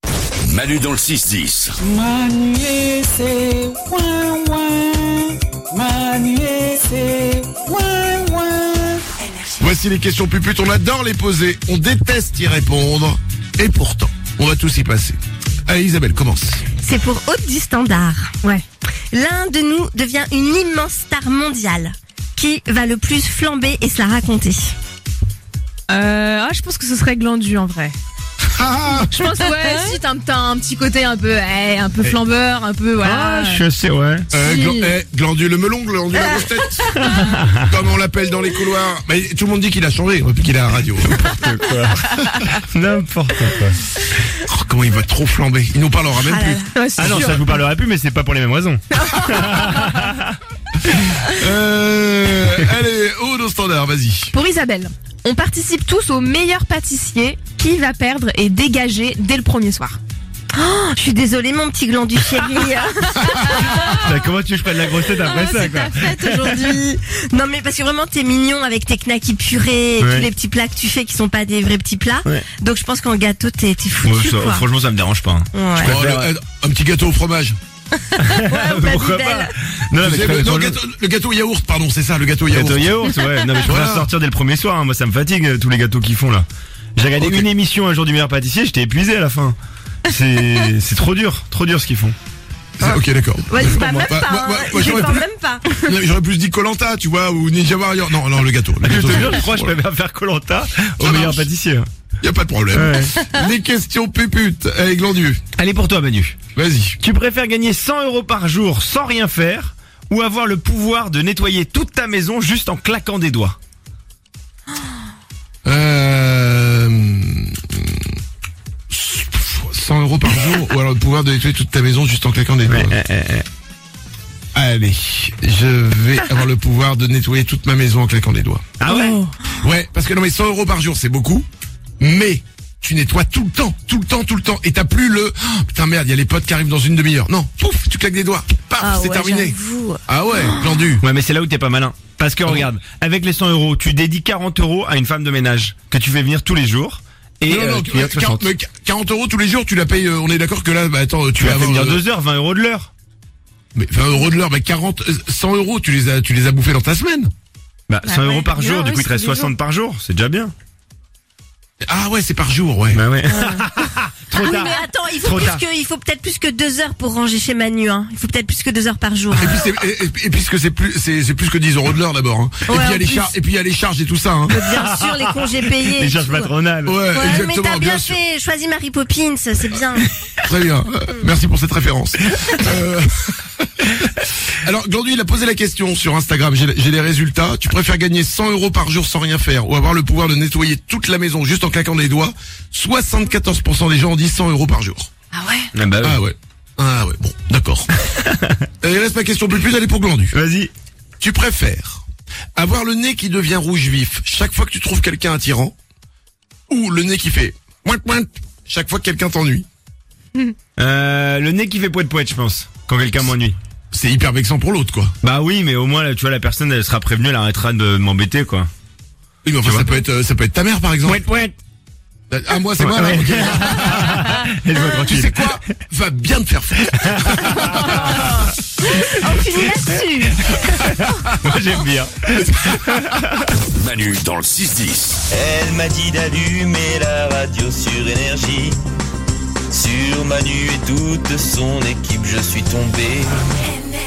Manu dans le 6-10. Manier, c'est ouin ouin. Manier, c'est ouin ouin. Voici les questions puputes, on adore les poser, on déteste y répondre, et pourtant, on va tous y passer. Allez Isabelle, commence. C'est pour Haute du Standard. Ouais. L'un de nous devient une immense star mondiale. Qui va le plus flamber et se la raconter Euh, ah, je pense que ce serait glandu en vrai. Ah, Je pense ouais, si t'as un, t'as un petit côté un peu, eh, un peu flambeur, un peu voilà. je sais, ouais. euh, Si. glan- eh, glandu le melon, glandu la grosse tête, comme on l'appelle dans les couloirs. Mais tout le monde dit qu'il a changé depuis qu'il est à la radio. N'importe quoi. Oh, comment il va trop flamber, il nous parlera même Ah là plus. là. Ouais, c'est Ah non, sûr. ça je vous parlera plus, mais c'est pas pour les mêmes raisons. Euh, allez, haut au standard, vas-y. Pour Isabelle, on participe tous au meilleur pâtissier qui va perdre et dégager dès le premier soir. Oh, Je suis désolée, mon petit gland du chéri. Putain, Comment tu veux que je prenne la grosse tête après ça, quoi fête aujourd'hui. Non, mais parce que vraiment, t'es mignon avec tes knackis purés et Ouais. tous les petits plats que tu fais qui sont pas des vrais petits plats. Ouais. Donc, je pense qu'en gâteau, t'es t'es foutu. quoi. franchement, ça me dérange pas. hein. Ouais. Oh, le- euh, un petit gâteau au fromage. pas Pourquoi dit pas d'elle. Non, Vous mais savez, très- non, franchement, gâteau, le gâteau au yaourt, pardon, c'est ça, le gâteau au yaourt. Gâteau yaourt, ouais. Non, mais je Voilà. préfère sortir dès le premier soir. hein. Moi, ça me fatigue euh, tous les gâteaux qu'ils font là. J'ai regardé Ok. une émission un jour du meilleur pâtissier, j'étais épuisé à la fin. C'est c'est trop dur, trop dur ce qu'ils font. Ah, Ok, d'accord. Ouais, je Moi, parle même moi, pas. moi, hein. moi, Je j'aurais parle pu- même pas. Non, mais J'aurais plus dit Colanta, tu vois, ou Ninja Warrior. Non, non, le gâteau. le Je gâteau, te c'est jure, bon. je crois que je Voilà. préfère faire Colanta au Ça meilleur marche. pâtissier. hein. Y a pas de problème. Ouais. Les questions péputes avec Glandu. Allez pour toi, Manu. Vas-y. Tu préfères gagner 100 euros par jour sans rien faire ou avoir le pouvoir de nettoyer toute ta maison juste en claquant des doigts Euh... hum, 100 euros par jour ou alors le pouvoir de nettoyer toute ta maison juste en claquant des doigts. Allez, je vais avoir le pouvoir de nettoyer toute ma maison en claquant des doigts. Ah ouais Ouais, parce que non mais 100 euros par jour c'est beaucoup, mais tu nettoies tout le temps, tout le temps, tout le temps, et t'as plus le Oh, putain merde, il y a les potes qui arrivent dans une demi-heure. Non, pouf, tu claques des doigts, paf, Ah c'est ouais, terminé. j'avoue. Ah ouais, glandu. Ouais, mais c'est là où t'es pas malin. Parce que regarde, avec les 100 euros, tu dédies 40 euros à une femme de ménage que tu fais venir tous les jours. Et Non, non, euh, non, qui vient te 40, 60. mais 40 euros tous les jours, tu la payes, euh, on est d'accord que là, bah attends, tu, Tu vas vas fait venir avoir, euh, 2 heures, 20 euros de l'heure. mais 20 euros de l'heure, mais 40, euh, 100 euros, tu les as, tu les as bouffés dans ta semaine. Bah, 100 euros ouais, par bien, jour, du ouais, coup, il te c'est reste des 60 par jour. C'est déjà bien. Ah ouais, c'est par jour, ouais. Bah ouais. Trop Oui, Ah, tard. mais attends, il faut, Trop plus tard. que, il faut peut-être plus que deux heures pour ranger chez Manu. Hein. Il faut peut-être plus que deux heures par jour. Et puis, c'est- et, et- et puisque c'est plus, c'est c'est plus que 10 euros de l'heure d'abord. hein. et Ouais, puis il y a en les plus. charges, et puis il y a les charges et tout ça. Hein. Bien sûr, les congés payés. Les et charges tout. patronales. Ouais, Ouais, mais exactement, t'as bien, bien sûr. fait. Choisis Mary Poppins, c'est bien. Très bien. Euh, Merci pour cette référence. Euh, Alors, Glandu, il a posé la question sur Instagram. J'ai j'ai les résultats. Tu préfères gagner 100 euros par jour sans rien faire ou avoir le pouvoir de nettoyer toute la maison juste en claquant des doigts 74% des gens ont dit 100 euros par jour. Ah bah ouais. Ah ouais. Ah ouais. Bon, d'accord. Et il reste ma question plus plus. Elle est pour Glandu. Vas-y. Tu préfères avoir le nez qui devient rouge vif chaque fois que tu trouves quelqu'un attirant ou le nez qui fait point point chaque fois que quelqu'un t'ennuie Euh, le nez qui fait poète poète, je pense. Quand quelqu'un m'ennuie. C'est hyper vexant pour l'autre, quoi. Bah oui, mais au moins, là, tu vois, la personne, elle sera prévenue, elle arrêtera de m'embêter, quoi. Oui, mais enfin, ça peut être, euh, ça peut être ta mère, par exemple. poète. Ah, moi, c'est moi, là, Ouais. ok. Elle va Tu tranquille. sais quoi? Va bien te faire foutre. On finit là-dessus. Moi, j'aime bien. Manu dans le 6-10. Elle m'a dit d'allumer la radio sur énergie. Sur Manu et toute son équipe, je suis tombé.